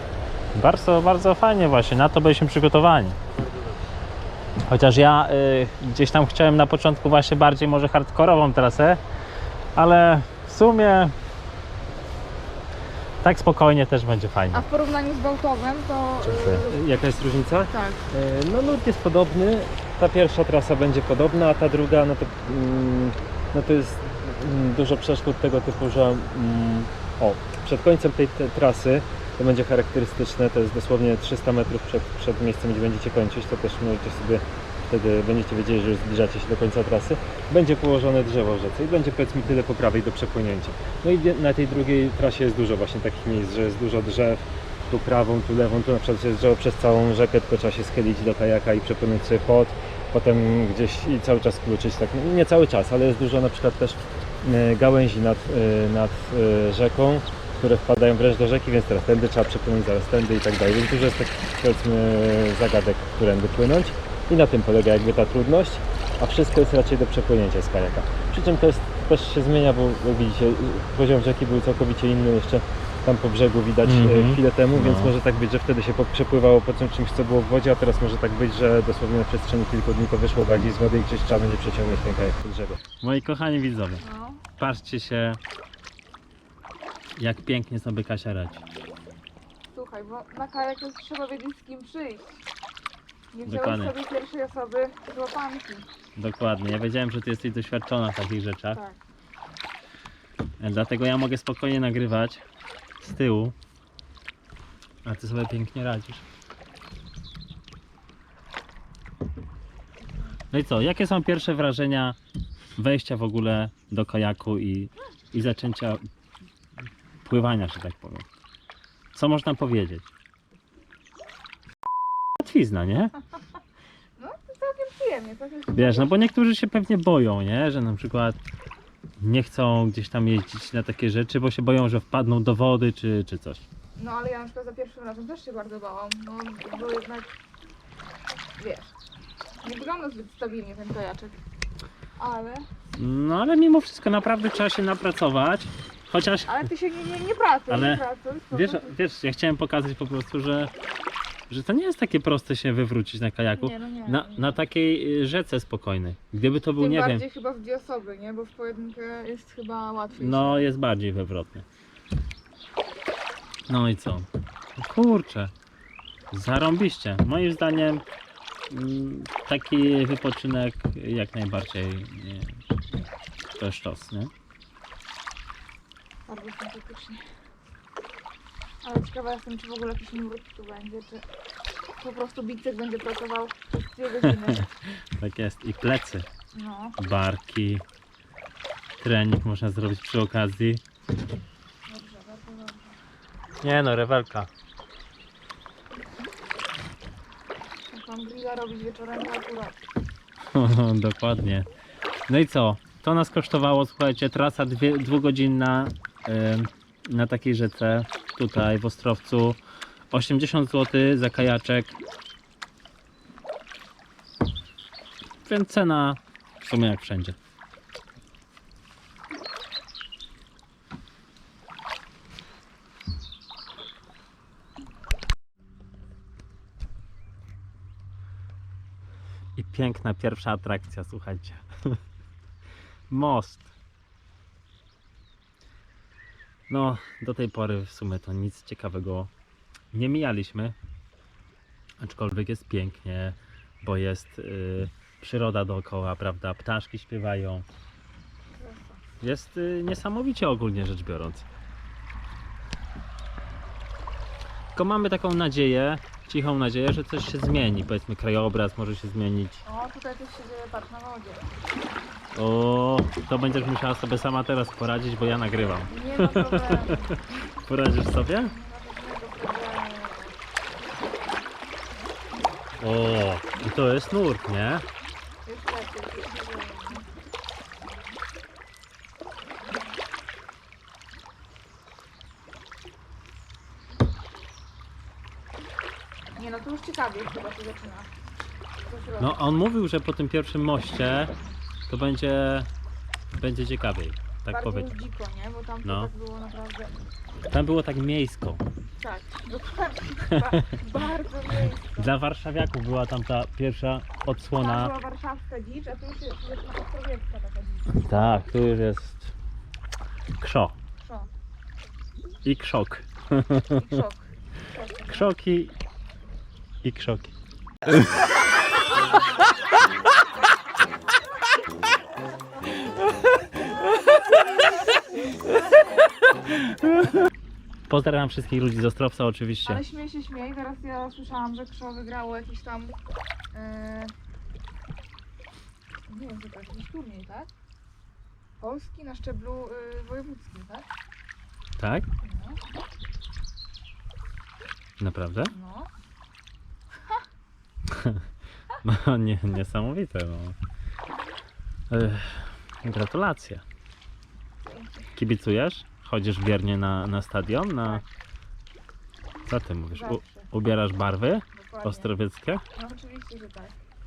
Bardzo, bardzo fajnie właśnie, na to byliśmy przygotowani. Chociaż ja y, gdzieś tam chciałem na początku właśnie bardziej może hardkorową trasę, ale w sumie tak spokojnie też będzie fajnie. A w porównaniu z Bałtowem to... Dziękuję. y, Jaka jest różnica? tak. E, No nurt jest podobny, ta pierwsza trasa będzie podobna, a ta druga no to, mm, no to jest mm, dużo przeszkód tego typu, że mm, o, przed końcem tej te, trasy to będzie charakterystyczne, to jest dosłownie 300 metrów przed, przed miejscem, gdzie będziecie kończyć, to też możecie sobie wtedy będziecie wiedzieli, że już zbliżacie się do końca trasy, będzie położone drzewo rzece i będzie powiedzmy tyle po prawej do przepłynięcia. No i na tej drugiej trasie jest dużo właśnie takich miejsc, że jest dużo drzew, tu prawą, tu lewą, tu na przykład jest drzewo przez całą rzekę, tylko trzeba się schylić do kajaka i przepłynąć sobie pod, potem gdzieś i cały czas kluczyć, tak, no nie cały czas, ale jest dużo na przykład też e, gałęzi nad, e, nad e, rzeką, które wpadają wręcz do rzeki, więc teraz tędy trzeba przepłynąć, zaraz tędy i tak dalej, więc dużo jest takich powiedzmy zagadek, którędy płynąć i na tym polega jakby ta trudność, a wszystko jest raczej do przepłynięcia z kajaka. Przy czym to jest, też się zmienia, bo jak widzicie poziom rzeki był całkowicie inny jeszcze tam po brzegu widać e, Mhm. chwilę temu, więc No. może tak być, że wtedy się przepływało po tym czymś, co było w wodzie, a teraz może tak być, że dosłownie na przestrzeni kilku dni to wyszło bardziej z wody i gdzieś trzeba będzie przeciągnąć ten kajak pod drzewo. Moi kochani widzowie, No. patrzcie się jak pięknie sobie Kasia radzi. Słuchaj, bo na kajak to trzeba wiedzieć z kim przyjść. Nie wziąłeś Dokładnie. sobie pierwszej osoby z łapanki. Dokładnie, ja wiedziałem, że ty jesteś doświadczona w takich rzeczach. Tak. Dlatego ja mogę spokojnie nagrywać z tyłu, a ty sobie pięknie radzisz. No i co, jakie są pierwsze wrażenia wejścia w ogóle do kajaku i, i zaczęcia pływania, że tak powiem? Co można powiedzieć? Łatwizna, nie? No, to całkiem przyjemnie. Całkiem Wiesz, no bo niektórzy się pewnie boją, nie? Że na przykład nie chcą gdzieś tam jeździć na takie rzeczy, bo się boją, że wpadną do wody czy, czy coś. No ale ja na przykład za pierwszym razem też się bardzo bałam. No bo jednak wiesz, nie wygląda zbyt stabilnie ten kajaczek. Ale, No ale mimo wszystko naprawdę trzeba się napracować. Chociaż ale ty się nie, nie, nie pracuj, Ale nie pracuj. wiesz, wiesz, ja chciałem pokazać po prostu, że, że to nie jest takie proste się wywrócić na kajaku. Nie, no nie. Na, nie. na takiej y, rzece spokojnej. Gdyby to był, Tym nie bardziej wiem, chyba w dwie osoby, nie? Bo w pojedynkę jest chyba łatwiej. no jest bardziej wywrotny. No i co? Kurczę, zarąbiście. Moim zdaniem mm, taki wypoczynek jak najbardziej nie, to jest sztos, nie? Bardzo sympatycznie. Ale ciekawa jestem, czy w ogóle jakiś nurt tu będzie, czy po prostu Bicek będzie pracował przez dwie godziny. Tak jest. I plecy, No, barki, trening można zrobić przy okazji. dobrze, bardzo dobrze. Nie no, rewelka. Tam grilla robić wieczorem, to akurat. Dokładnie. No i co? To nas kosztowało, słuchajcie, trasa dwie, dwugodzinna ym, na takiej rzece tutaj w Ostrowcu. 80 zł za kajaczek. Więc cena w sumie jak wszędzie. I piękna pierwsza atrakcja, słuchajcie. Most. No, do tej pory w sumie to nic ciekawego nie mijaliśmy. Aczkolwiek jest pięknie, bo jest y, przyroda dookoła, prawda? Ptaszki śpiewają. Jest y, niesamowicie ogólnie rzecz biorąc. Tylko mamy taką nadzieję, cichą nadzieję, że coś się zmieni. Powiedzmy, krajobraz może się zmienić. O, tutaj coś się dzieje, patrz na wodzie. O, to będziesz musiała sobie sama teraz poradzić, bo ja nagrywam. Nie ma problemu. Poradzisz sobie? Nie. O, i to jest nurt, nie? Lepiej, jest lepiej. Nie no, to już ciekawie chyba się zaczyna. Coś robić. No, on mówił, że po tym pierwszym moście to będzie, będzie ciekawiej. tak już dziko, nie? Bo tam to No. tak było naprawdę... Tam było tak miejsko. Tak, dokładnie. Ba- bardzo miejsce. Dla warszawiaków była tam ta pierwsza Tam odsłona. była warszawska dzicz, a tu już jest ostrowiecka taka dzicz. Tak, tu już jest krzo Szok. i krzok. I. Szok. Krzoki i krzoki. Pozdrawiam wszystkich ludzi z Ostrowca oczywiście. Ale śmiej się śmiej, teraz ja słyszałam, że Krzo wygrało jakiś tam... E... Nie wiem, co to jest, jakiś turniej, tak? Polski na szczeblu y, wojewódzkim, tak? Tak? No, Naprawdę? no. No, nie, niesamowite. No. Ech, gratulacje. Kibicujesz? Chodzisz wiernie na, na stadion? Na... Co ty mówisz? U, ubierasz barwy dokładnie. ostrowieckie? No oczywiście, że tak.